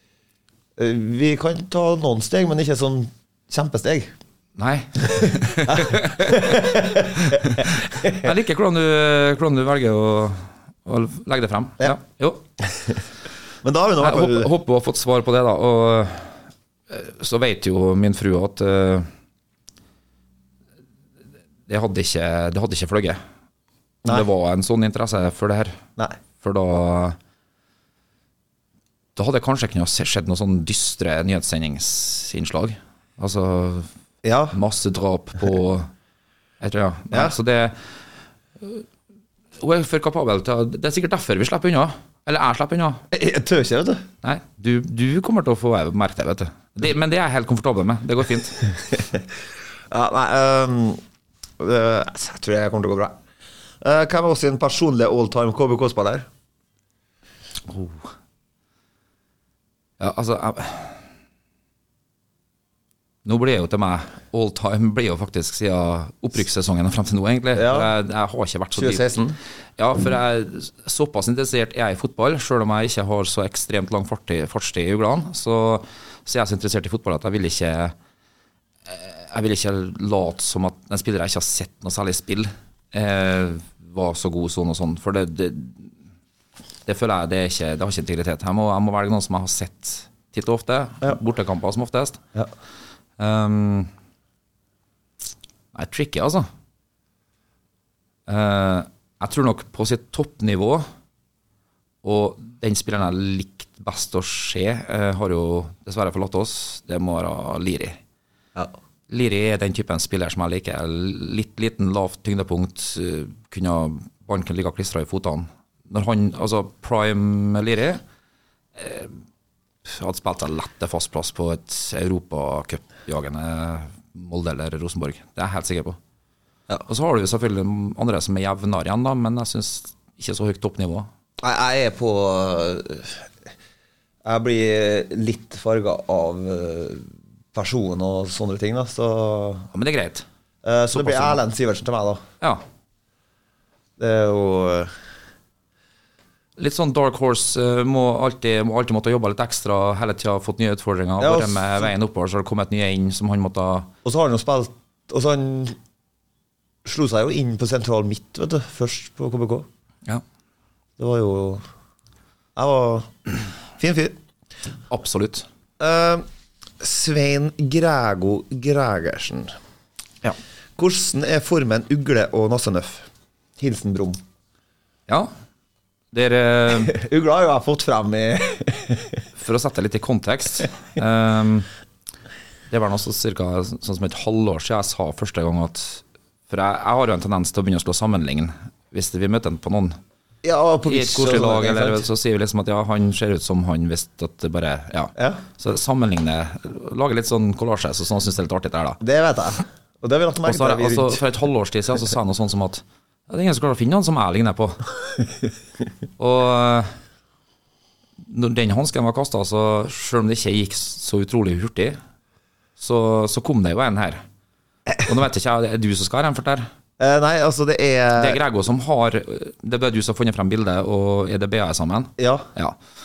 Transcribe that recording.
eh, vi kan ta noen steg, men ikke sånn kjempesteg. Nei. Jeg liker hvordan du, hvordan du velger å, å legge det frem. Ja. Ja. Jo. Men da har vi nå Jeg håper, i hvert fall håper hun har fått svar på det, da. Og eh, så vet jo min frue at eh, det hadde ikke, det hadde ikke fløyet. Om Nei. det var en sånn interesse for det her. Nei. For da Da hadde det kanskje ikke noe- skjedd noen sånn dystre nyhetssendingsinnslag. Altså Ja. Masse drap på Jeg tror, ja. Nei, Ja. Så det Hun er for kapabel til å Det er sikkert derfor vi slipper unna. Eller jeg slipper unna. Jeg tør ikke, vet du. Nei, du, du kommer til å få merke det, vet du. Det, men det er jeg helt komfortabel med. Det går fint. Ja, nei, ehm, eh, jeg tror jeg kommer til å gå bra. Eh, hvem er også din personlige all-time KBK-spiller? Ja, altså jeg, Nå blir det jo til meg All time blir jo faktisk siden opprykkssesongen og frem til nå, egentlig. Ja. For Jeg, jeg har ikke vært så 2016. dypt. Ja, for jeg såpass interessert er jeg i fotball, selv om jeg ikke har så ekstremt lang farti- fartstid i uglene, så, så er jeg så interessert i fotball at jeg vil ikke eh, jeg vil ikke late som at en spiller jeg ikke har sett noe særlig spill, eh, var så god sånn og sånn. For det, det, det føler jeg det, er ikke, det har ikke integritet. Jeg må, jeg må velge noen som jeg har sett titt og ofte. Bortekamper som oftest. Ja. Um, nei, tricky, altså. Eh, jeg tror nok på sitt toppnivå, og den spilleren jeg likte best å se, eh, har jo dessverre forlatt oss. Det må være Liri. Ja. Liri er den typen spiller som jeg liker. Litt liten, lavt tyngdepunkt. eh, Kunne ha Ballen kunne ligge klistra i fotene. Når han, altså prime Liri eh, hadde spilt seg lett til fast plass på et europacupjagende Molde eller Rosenborg. Det er jeg helt sikker på. Ja. Og så har du jo selvfølgelig andre som er jevnere igjen, da, men jeg syns ikke så høyt toppnivå. Jeg, jeg er på eh, Jeg blir litt farga av eh, person og sånne ting, da. Så, Ja, men det er greit. eh, så det blir Såpass. Erlend Sivertsen til meg, da. Ja. Det er jo eh, Litt sånn dark horse eh, må alltid, må alltid måtte jobbe litt ekstra, hele tida fått nye utfordringer. Ja, og vært med så- veien oppover, så har det kommet nye inn som han måtte ha Og så har han jo spilt Og så han slo seg jo inn på sentral midt, vet du. Først på KBK. ja. Det var jo Jeg var fin fyr. Absolutt. Eh, Svein Grego Gregersen. Ja. Hvordan er formen ugle og nassenøff? Hilsen Brum. ja. Dere, eh, Ugla har jo jeg fått frem i for å sette det litt i kontekst ehm, Det var noe cirka, sånn som et halvår siden jeg sa første gang at For jeg, jeg har jo en tendens til å begynne å slå sammenligning hvis vi møter en på noen. Ja, på I et Vitsø koselig og sånne lag, ting, eller sant? så sier vi liksom at ja, han ser ut som han hvis at det bare Ja. Ja. Så sammenligne Lage litt sånn kollasje, så sånn syns jeg er litt artig det er, da. Det vet jeg. Og det har vi lagt Og merke så til. har vi jeg, altså, rundt. for et halvårs tid siden så sa han noe sånt som at «Ja, det er ingen som klarer å finne han som jeg ligner på. Og eh, når den hansken var kasta, så selv om det ikke gikk så utrolig hurtig, så, så kom det jo en her. Og nå vet jeg ikke, er det du som skal ha den for der? Eh, nei, altså, det er, Det er Grego som har Det er bare du som har funnet frem bildet, og EDB-er sammen. Ja. Ja.